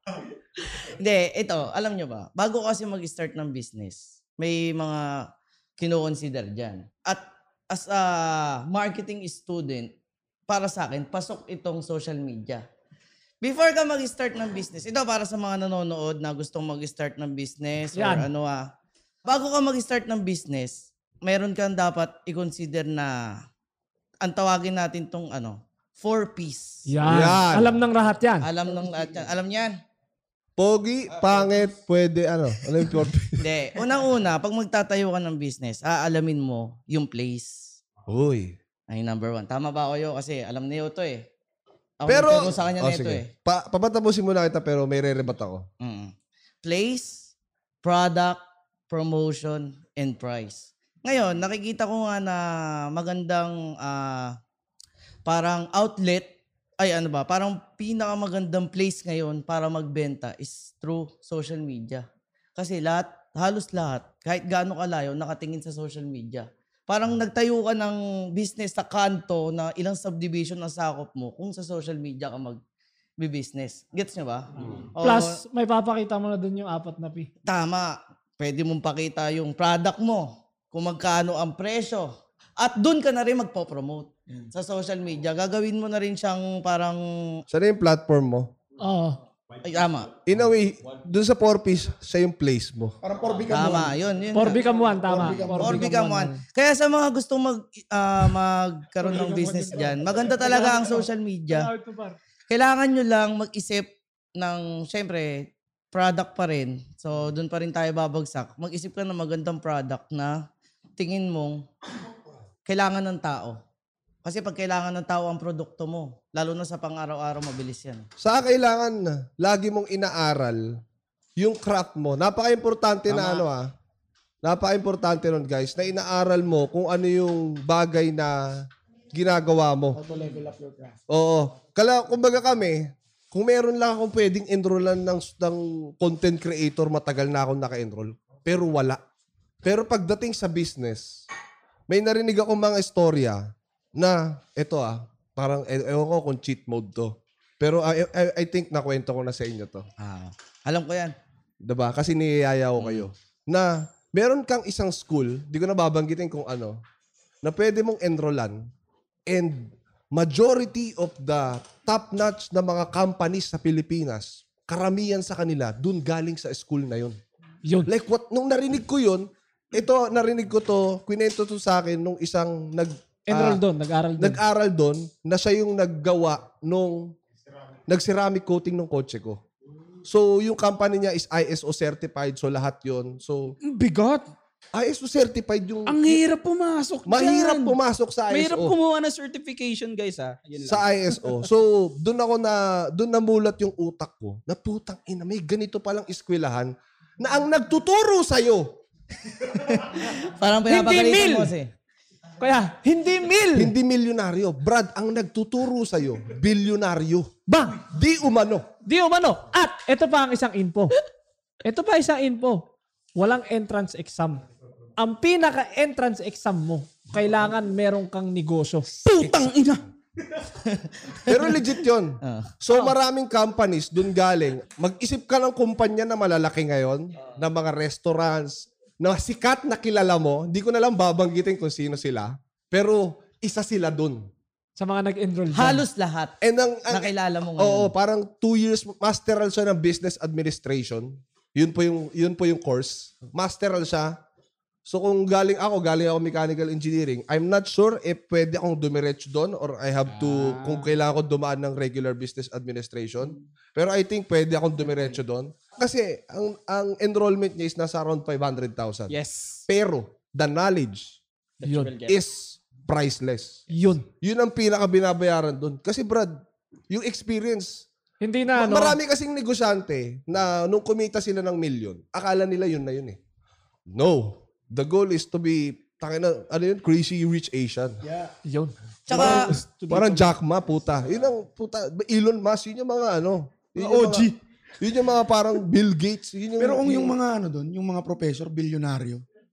Hindi, ito, alam nyo ba, bago kasi mag-start ng business, may mga kinoconsider dyan. At as a marketing student, para sa akin, pasok itong social media. Before ka mag-start ng business, ito para sa mga nanonood na gustong mag-start ng business or Yan. ano ah. Bago ka mag-start ng business, meron kang dapat i-consider na ang tawagin natin tong ano, four piece. Yan. Yan. Alam ng lahat yan. Alam ng lahat yan. Alam niyan? Pogi, pangit, pwede ano. Ano yung pure Hindi. Unang-una, pag magtatayo ka ng business, aalamin mo yung place. Uy. Ay, number one. Tama ba kayo? Kasi alam niyo to eh. Ako Pero, nagturo sa kanya oh, na ito sige. eh. Pa, papatapusin mo na kita pero may re-rebat ako. Mm. Place, product, promotion, and price. Ngayon, nakikita ko nga na magandang ah, parang outlet, ay ano ba, parang pinakamagandang place ngayon para magbenta is through social media. Kasi lahat, halos lahat, kahit gaano kalayo, nakatingin sa social media. Parang nagtayo ka ng business sa kanto na ilang subdivision ang sakop mo kung sa social media ka mag business. Gets nyo ba? Oo. Plus, may papakita mo na dun yung apat na P. Tama. Pwede mong pakita yung product mo, kung magkano ang presyo. At doon ka na rin magpo-promote sa social media. Gagawin mo na rin siyang parang, Sana yung platform mo. Oo. ay tama, In a way, dun sa four piece, siya yung place mo. Parang porbi ka mo. tama, yun, yun. Or become one, tama. Or become one. Kaya sa mga gustong mag, ah, magkaroon ng business dyan, maganda talaga ang social media. Out to bar. kailangan nyo lang mag-isip ng, syempre, product pa rin. So, doon pa rin tayo babagsak. Mag-isip ka ng magandang product na tingin mong kailangan ng tao. Kasi pag kailangan ng tao ang produkto mo, lalo na sa pang-araw-araw, mabilis yan. Sa kailangan, lagi mong inaaral yung craft mo. Napaka-importante na ano ah. Napaka-importante nun guys, na inaaral mo kung ano yung bagay na ginagawa mo. Oo. Kala, kumbaga kami, kung meron lang akong pwedeng enrollan ng, ng content creator, matagal na akong naka-enroll. Pero wala. Pero pagdating sa business, may narinig ako mga istorya na, eto ah, parang, e- ewan ko kung cheat mode to. Pero I, I, I think nakwento ko na sa inyo to. Ah, alam ko yan. Diba? Kasi niyayaya ko kayo. Na meron kang isang school, di ko na babanggitin kung ano, na pwede mong enrollan and majority of the top-notch na mga companies sa Pilipinas, karamihan sa kanila, dun galing sa school na yun. Yun. Like what, nung narinig ko yun, ito, narinig ko to, kwento to sa akin nung isang nag, Enroll ah, doon, nag-aral doon. nag-aral doon na siya yung naggawa nung nag-ceramic coating ng kotse ko. So, yung company niya is ISO certified. So, lahat yon So, Ang bigat. ISO certified yung... Ang hirap pumasok dyan. mahirap pumasok sa ISO. Mahirap kumuha ng certification, guys, ah. Yun lang. sa ISO. So, doon ako na, doon namulat yung utak ko. Na putang ina, may ganito palang eskwelahan na ang nagtuturo sa'yo, Parang Hindi, pinapagalitan Mil! mo kasi. Kaya, hindi mil! hindi milyonaryo. Brad, ang nagtuturo sa'yo, bilyonaryo. Bang! Di umano. Di umano. At ito pa ang isang info. Ito pa isang info. Walang entrance exam. Ang pinaka-entrance exam mo, kailangan merong kang negosyo. Putang ina! Pero legit yon. So, maraming companies doon galing. Mag-isip ka ng kumpanya na malalaki ngayon, na mga restaurants, na sikat na kilala mo. Hindi ko na lang babanggitin kung sino sila. Pero, isa sila doon. Sa mga nag-enroll dyan. Halos lahat. And ang, ang, Nakilala mo ngayon. Oo, parang two years, masteral siya ng business administration. Yun po yung, yun po yung course. Masteral siya. So kung galing ako, galing ako mechanical engineering, I'm not sure if pwede akong dumiretso doon or I have to, Ah. kung kailangan ko dumaan ng regular business administration. Pero I think pwede akong dumiretso doon. Kasi ang, ang enrollment niya is nasa around 500,000. Yes. Pero the knowledge Yun. is priceless. Yun. Yun ang pinaka binabayaran doon. Kasi Brad, yung experience, Hindi na, ano, Marami kasing negosyante na nung kumita sila ng million, akala nila yun na yun eh. No. The goal is to be, tangin na, ano yun, crazy rich Asian. yun. Tsaka, Parang Jack Ma, puta. Yun ang puta, Elon Musk, yun yung mga ano. Yun yung OG. mga- yun yung mga parang Bill Gates. Yun yung, Pero kung Mm. yung mga ano doon, yung mga professor, bilyonaryo,